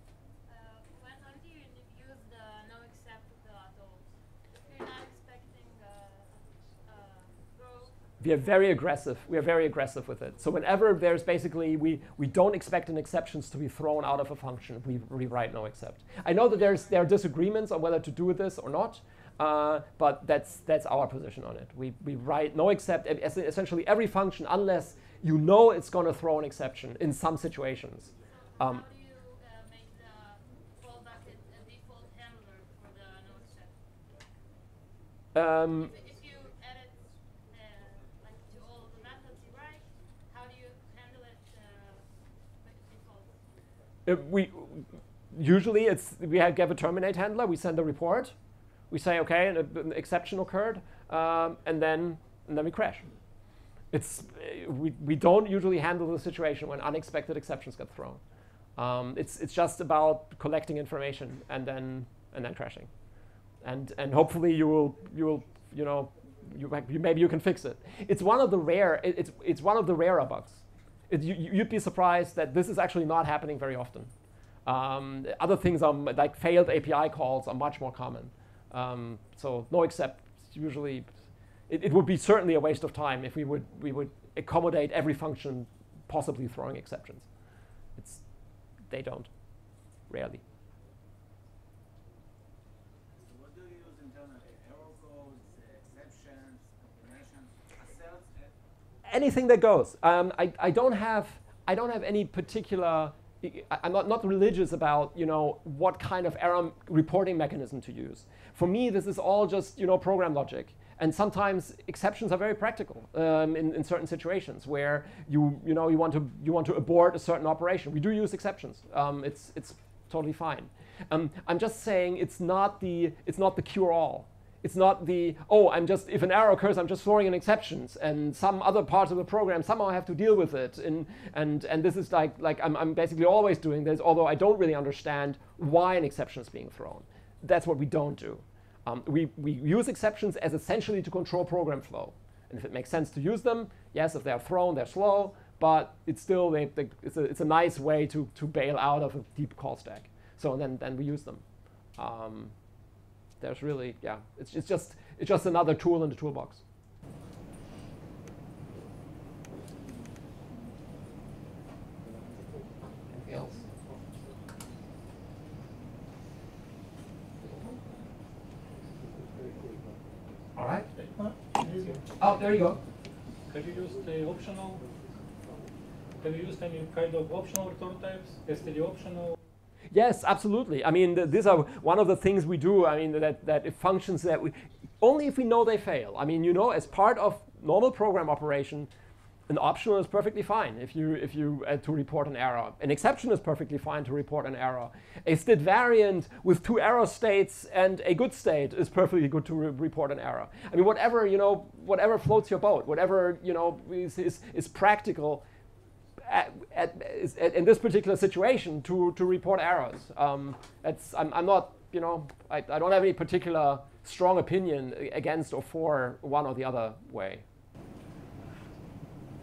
Uh, when how do you use the noexcept the adults? If you're not expecting uh, uh, growth, We are very aggressive. We are very aggressive with it. So whenever there's basically, we, we don't expect an exceptions to be thrown out of a function, we rewrite noexcept. I know that there's, there are disagreements on whether to do this or not, uh, but that's, that's our position on it. We, we write noexcept es- essentially every function unless you know it's going to throw an exception in some situations. Um, you uh, the fallback a, a default handler for the no except? Um, If, if you edit uh, like to all of the methods you write, how do you handle it uh, by default? Uh, we usually it's we have, give a terminate handler. We send a report. We say okay, an, an exception occurred, um, and then and then we crash. It's uh, we, we don't usually handle the situation when unexpected exceptions get thrown. Um, it's it's just about collecting information and then and then crashing, and and hopefully you will you will you know you, you maybe you can fix it. It's one of the rare it, it's it's one of the rarer bugs. It, you, you'd be surprised that this is actually not happening very often. Um, other things are like failed API calls are much more common. Um, so noexcept usually, it, it would be certainly a waste of time if we would we would accommodate every function possibly throwing exceptions. It's they don't, rarely. So what do you use internally? Error codes, uh, exceptions, combinations, asserts? uh, anything that goes. Um, I, I don't have I don't have any particular I- I'm not, not religious about you know what kind of error reporting mechanism to use. For me, this is all just you know program logic. And sometimes exceptions are very practical um, in, in certain situations where you you know you want to you want to abort a certain operation. We do use exceptions. Um, it's it's totally fine. Um, I'm just saying it's not the it's not the cure all. It's not the, oh, I'm just, if an error occurs, I'm just throwing in exceptions and some other parts of the program somehow have to deal with it. And, and, and this is like, like I'm, I'm basically always doing this, although I don't really understand why an exception is being thrown. That's what we don't do. Um, we, we use exceptions as essentially to control program flow. And if it makes sense to use them, yes, if they're thrown, they're slow, but it's still, they, they, it's, a, it's a nice way to, to bail out of a deep call stack. So then, then we use them. Um, there's really, yeah, it's, it's, just, it's just another tool in the toolbox. Else? All right. Oh, there you go. Have you used the optional? Have you used any kind of optional return types? STD optional? Yes, absolutely. I mean, th- these are one of the things we do. I mean, that, that functions that we, only if we know they fail. I mean, you know, as part of normal program operation, an optional is perfectly fine if you, if you uh, to report an error. An exception is perfectly fine to report an error. A state variant with two error states and a good state is perfectly good to re- report an error. I mean, whatever, you know, whatever floats your boat, whatever, you know, is, is, is practical at, at, in this particular situation to, to report errors. Um, it's, I'm, I'm not, you know, I, I don't have any particular strong opinion against or for one or the other way.